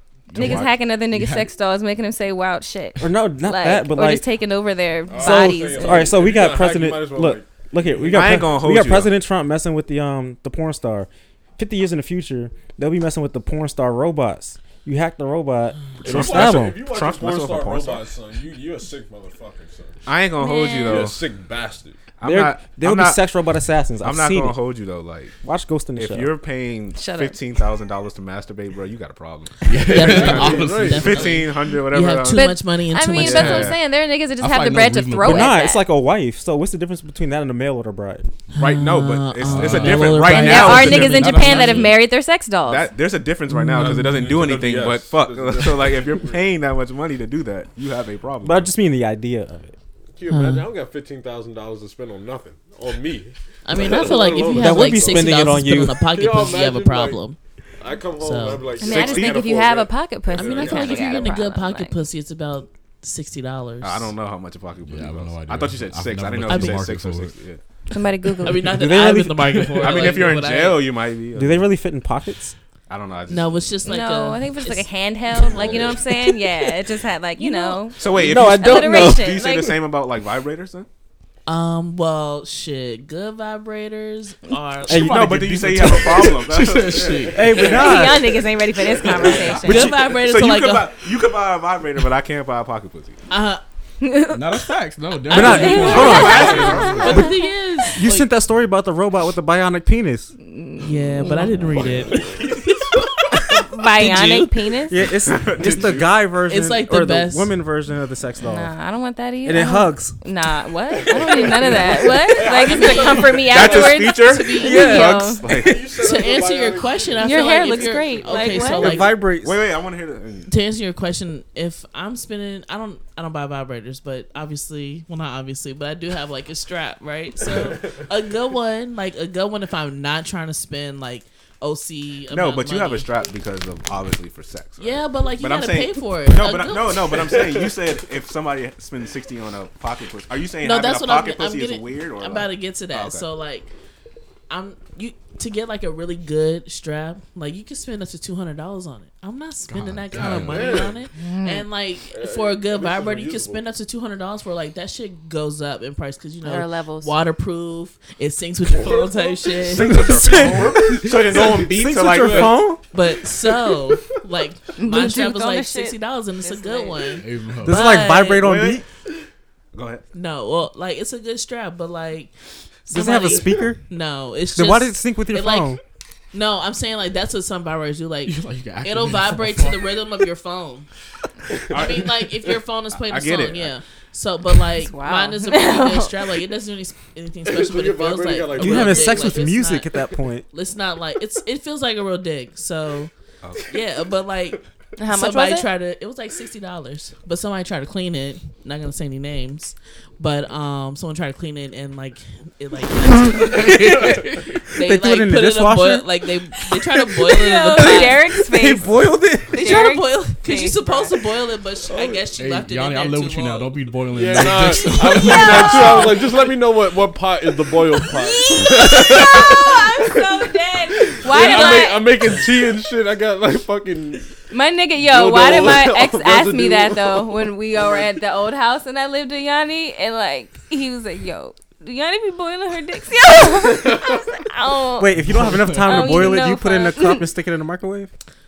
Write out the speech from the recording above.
niggas what? hacking other niggas Yeah. sex dolls, making them say wild shit. Or no, not like, that, but or like just taking over their So, bodies. all right, so we got President- look, Like, look here, we got I ain't pre- gonna hold we got you President Trump messing with the um the porn star. Fifty years in the future, they'll be messing with the porn star robots. You hack the robot, it'll Trump- stab Trump- him. if you watch Trump's a porn myself a star porn robot, star. Oh. son, you you a sick motherfucker, son. I ain't gonna hold you Man. You're though. a sick bastard. I'm There- not. There will I'm be not. sex robot assassins. I've I'm not seen gonna it. hold you though. Like, Watch Ghost in the if Shell. you're paying Shut up. fifteen thousand dollars to masturbate, bro, you got a problem. definitely, definitely. Fifteen hundred, you whatever. have um, too But, much money and I too mean, much that's Yeah. what time. I'm saying. There are niggas that I just have find the no bread to reason to throw but at put- nah, that. it's like a wife. So what's the difference between that and a male order bride? right? No, but it's, it's a Uh, different. uh, Right and there now, are it's a niggas in different- Japan that not have me. married their sex dolls. That there's a difference right now because it doesn't do It's a anything. yes. But fuck, It's a so like if you're paying that much money to do that, you have a problem. But I just mean the idea of it. Can you imagine? I don't got fifteen thousand dollars to spend on nothing on me. I mean, I feel like if you That have would like be sixty spending it dollars on you. in a pocket Y'all pussy, you have a imagine, problem. I come home So- and I'm like, I mean, I just think if you have a pocket pussy, I mean, I you feel like if kinda you're got getting a good problem, pocket like- pussy, it's about sixty dollars. I don't know how much a pocket pussy Yeah, I have was. no idea. I thought you said I've six. I never didn't know looked if at you the said six or market six. Yeah. Somebody Google. I mean, not Do that they I'm really- in the market for. it, I mean, like, if you're in what I- jail, you might be. Do they really fit in pockets? I don't know. I just, no, it's just like no, a- I think if it's like a handheld, like you know what I'm saying? Yeah, it just had like you know So wait, if No, you, I don't know. alliteration. do you say the like- same about like vibrators then? Um. Well, shit. Good vibrators are. Hey, you- No, but then you say you have a problem. She That's- said shit. Hey, but nah. Y'all niggas ain't ready for this conversation. good vibrators So are you like could a. buy you could buy a vibrator, but I can't buy a pocket pussy. uh, No, that's facts. No, not- definitely. but the thing is, You like- sent that story about the robot with the bionic penis. Yeah, but I didn't read it. Did you? Bionic penis? Yeah, it's it's the guy version It's like the or best. the woman version of the sex doll. Nah, I don't want that either. And it hugs. Nah, what? I don't need none of that. What? Like it's gonna comfort me That's his afterwards. feature. Yeah. Bugs. Like, wait, to answer your question, I Your feel hair like if looks you're- great. Like, Okay, so what? It like vibrates. wait, I want to hear the. to answer your question, if I'm spending, I don't, I don't buy vibrators, but obviously, well, not obviously, but I do have like a strap, right? So a good one, like a good one, if I'm not trying to spend like OC. No, amount but of you have a money. strap because of obviously for sex. right? Yeah, but like you But I'm gotta saying- pay for it. No, A but I, good- no, no, but I'm saying you said if somebody spends sixty on a pocket pussy, are you saying No, having that's a what I'm, pocket I'm pussy getting. is weird or I'm like- about to get to that. Oh, okay. So like, I'm you to get like a really good strap. Like you can spend up to two hundred dollars on it. I'm not spending God that kind of damn. money on it. And like for a good vibrator, you can spend up to two hundred dollars for like that. Shit goes up in price because you know There are levels. waterproof. It syncs with your phone type shit. so you're going beat Syncs to with like your the- phone. But so like my Bluetooth strap is on like the shit. sixty dollars and it's a This good nigga. one. Abraham. Does it like But- vibrate on Wait, wait. beat? Go ahead. No, well, like it's a good strap, but like Does it have a somebody- speaker? No, it's just Then why did it sync with your it, like, phone? No, I'm saying like that's what some vibrators do. Like, Like, you can it'll activate vibrate to the rhythm of your phone. I mean, like if your phone is playing a I get song, it. yeah. So, but like Wow. mine is a pretty good strap. Like it doesn't do any, anything special, but your it feels vibrator like, got, like, a you real having dig. sex Like, with it's music Not, at that point. it's not like it's. It feels like a real dig. So, yeah, but like How much somebody was it? tried to it was like sixty dollars. But somebody tried to clean it. Not gonna say any names. But um someone tried to clean it and like it like they, They threw it in the put a boil- dishwasher? like they they try to boil it in the pot. Derek's They face. boiled it. They try to Derek's boil because face, she's supposed to boil it, but she, I guess she Hey, left it Yanni, in there I live too with you now. long. Don't be boiling Yeah, no nah, I was dish. thinking that too. I was like, just let me know what, what pot is the boiled pot. I'm so dead. Why Yeah, did I I? am making tea and shit. I got like fucking. My nigga, Yo, yo, why the did my old- ex old ask me residue. that though when we were at the old house and I lived in Yanni and like he was like, yo, do Yanni be boiling her dicks? Yo, I was like, oh, Wait, if you don't have enough I time don't to boil even it, know you if put it in I- a cup and stick it in the microwave.